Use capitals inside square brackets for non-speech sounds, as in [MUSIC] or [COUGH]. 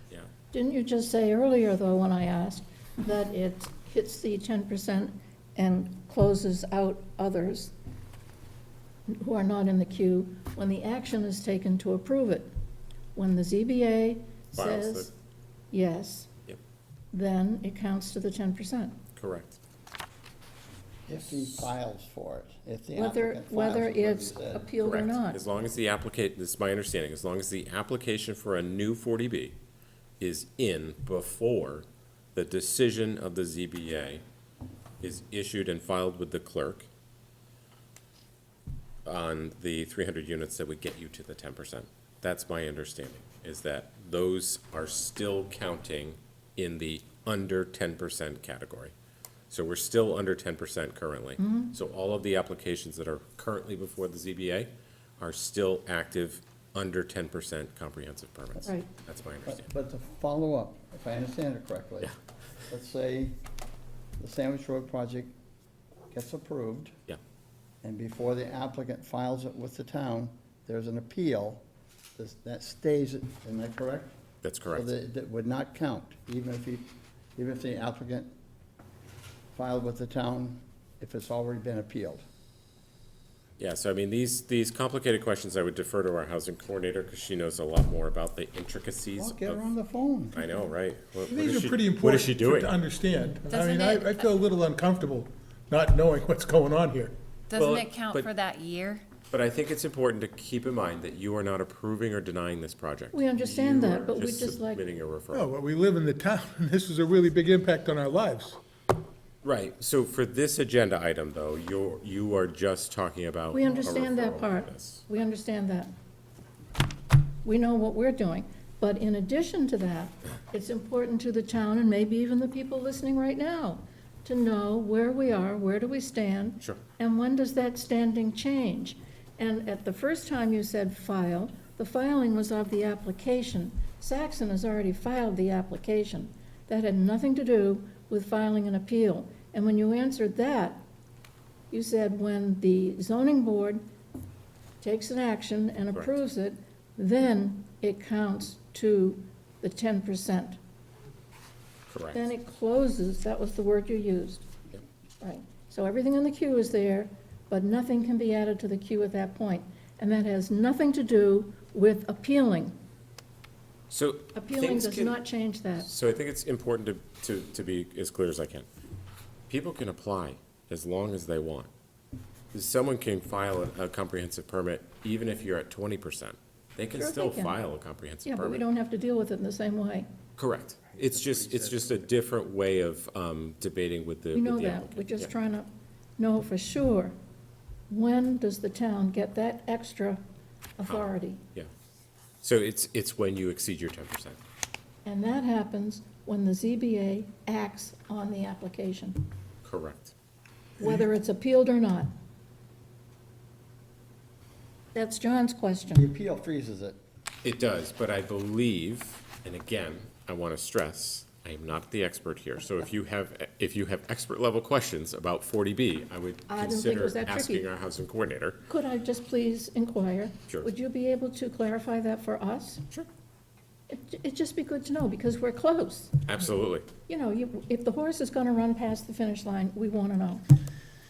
yeah. Didn't you just say earlier, though, when I asked, that it hits the ten percent and closes out others who are not in the queue when the action is taken to approve it? When the ZBA Files says that- yes, Yep, then it counts to the ten percent. correct. If he files for it, if the Whether, applicant files whether is what you it's uh, said. appealed or Correct. not. As long as the applicant, this is my understanding, as long as the application for a new forty B is in before the decision of the ZBA is issued and filed with the clerk on the three hundred units that would get you to the ten percent. That's my understanding, is that those are still counting in the under ten percent category. So we're still under ten percent currently. So all of the applications that are currently before the ZBA are still active under ten percent comprehensive permits. Right. That's my But, understanding. but to follow up, if I understand it correctly, let's say the Sandwich Road project gets approved, Yeah, and before the applicant files it with the town, there's an appeal, this- that stays, it. am I correct? that's So correct. that, that would not count, even if he, even if the applicant filed with the town, if it's already been appealed. Yeah, so I mean, these, these complicated questions I would defer to our housing coordinator because she knows a lot more about the intricacies Well, of. get her on the phone. I know, right? What- what is Mm-hmm. These she- are pretty What is she important to- doing? to understand. I mean, Doesn't I, it- I feel a little uncomfortable not knowing [LAUGHS] what's going on here. Well, Doesn't it count but- for that year? But I think it's important to keep in mind that you are not approving or denying this project. We understand You that, are but we'd just like- Submitting a No, referral. but Oh, we live in the town, [LAUGHS] and this is a really big impact on our lives. Right, so for this agenda item, though, you're, you are just talking about. We a understand that referral part. notice. We understand that. We know what we're doing. But in addition to that, it's important to the town and maybe even the people listening right now to know where we are, where do we stand? Sure. And when does that standing change? And at the first time you said file, the filing was of the application. Saxon has already filed the application. That had nothing to do with filing an appeal. And when you answered that, you said when the zoning board takes an action and Correct. approves it, then it counts to the ten percent. Correct. Then it closes, that was the word you used. Yep. Right, so everything in the queue is there, but nothing can be added to the queue at that point. And that has nothing to do with appealing. So. Appealing things does can- not change that. So I think it's important to, to, to be as clear as I can. People can apply as long as they want. Someone can file a a comprehensive permit even if you're at twenty percent. They can Sure they still can. file a Yeah, comprehensive but we permit. don't have to deal with it in the same way. Correct. It's just, it's just a different way of um, debating with the, We know with the that, we're applicant. just Yeah. trying to know for sure, when does the town get that extra authority? Yeah. So it's, it's when you exceed your ten percent. And that happens when the ZBA acts on the application, Correct. whether it's appealed or not. That's John's The question. appeal freezes it. It does, but I believe, and again, I want to stress, I am not the expert here. So if you have, if you have expert level questions about 40B, I would I didn't think it consider was that tricky. asking our housing coordinator. Could I just please inquire? Sure. Would you be able to clarify that for us? Sure. It, it'd just be good to know, because we're close. Absolutely. You know, you, if the horse is gonna run past the finish line, we wanna know.